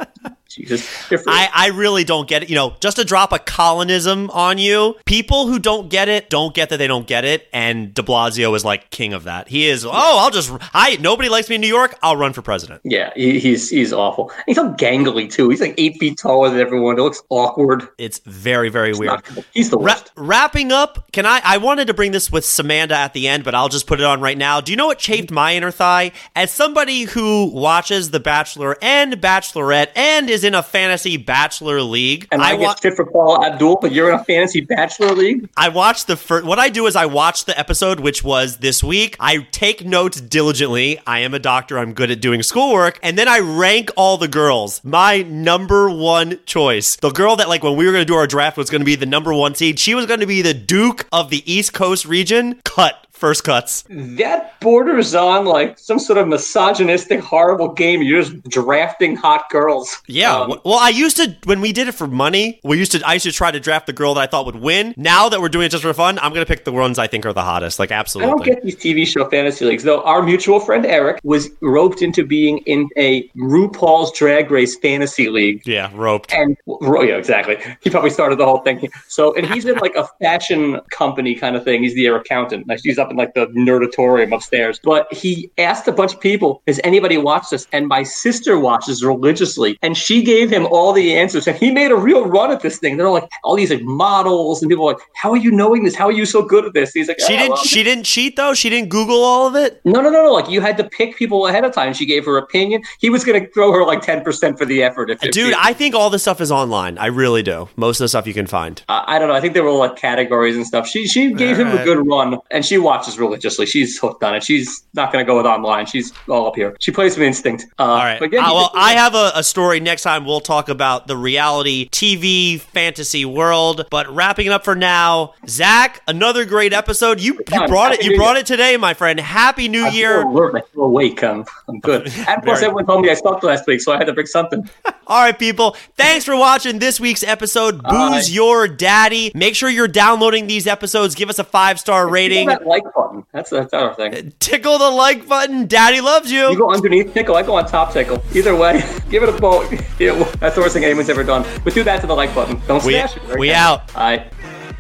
Jesus. I, I really don't get it. You know, just to drop a colonism on you, people who don't get it don't get that they don't get it. And de Blasio is like king of that. He is, oh, I'll just, I, nobody likes me in New York. I'll run for president. yeah, he, he's he's awful. He's so gangly too. He's like eight feet taller than everyone. It looks awkward. It's very, very weird. Not. He's the Ra- worst. wrapping up, can I? I wanted to bring this with Samanda at the end, but I'll just put it on right now. Do you know what chafed my inner thigh? As somebody who watches The Bachelor and Bachelorette and is in a fantasy Bachelor league, And I, I, wa- get fit for Paul Abdul, but you're in a fantasy bachelor league. I watched the first. What I do is I watch the episode, which was this week. I take notes diligently. I am a doctor. I'm good at doing schoolwork, and then I rank all the girls. My number one choice, the girl that like when we were going to do our draft was going to be the number one seed. She was going to be the Duke of the East Coast region. Cut first cuts. That borders on like some sort of misogynistic, horrible game. You're just drafting hot girls. Yeah. Um, well, I used to when we did it for money. We used to. I used to try to draft the girl that I thought would win. Now that we're doing it just for fun, I'm going to pick the ones I think are the hottest. Like absolutely. I don't get these TV show fantasy leagues, though. Our mutual friend Eric was roped into being in a RuPaul's Drag Race fantasy league. yeah, roped. And well, yeah, exactly. He probably started the whole thing. So, and he's in like a fashion company kind of thing. He's the air accountant. Like he's up in like the nerdatorium upstairs. But he asked a bunch of people, "Has anybody watched this?" And my sister watches religiously, and she gave him all the answers. And he made a real run at this thing. They're like all these like models, and people are like, "How are you knowing this? How are you so good at this?" He's like, She "Oh, didn't. well, She didn't cheat though. She didn't Google all of it. no, no, no, no. Like you had to pick people ahead of time. She gave her opinion. He was going to throw her like ten percent for the effort. Dude, I think all this stuff is online. I really do. Most of the stuff you can find. I, I don't know. I think there were like categories and stuff. She she gave him a uh, good run, and she watches religiously. She's hooked on it. She's not going to go with online. She's all up here. She plays with instinct. Uh, All right. Uh, well, I have a, a story next time. We'll talk about the reality TV fantasy world. But wrapping it up for now, Zach, another great episode. You you brought it. You brought it today, my friend. Happy New I Year. alert. I feel awake. I'm, I'm good. And plus, Very- everyone told me I slept last week, so I had to bring something. All right, people. Thanks for watching this week's episode. Booze your daddy. Make sure you're downloading these episodes. Give us a five star rating. That like button. That's that's our thing. Uh, tickle the like button. Daddy loves You you. go underneath tickle. I go on top tickle. Either way, give it a vote. Ew, that's the worst thing anyone's ever done. But do that to the like button. Don't We, smash it. we out. All right.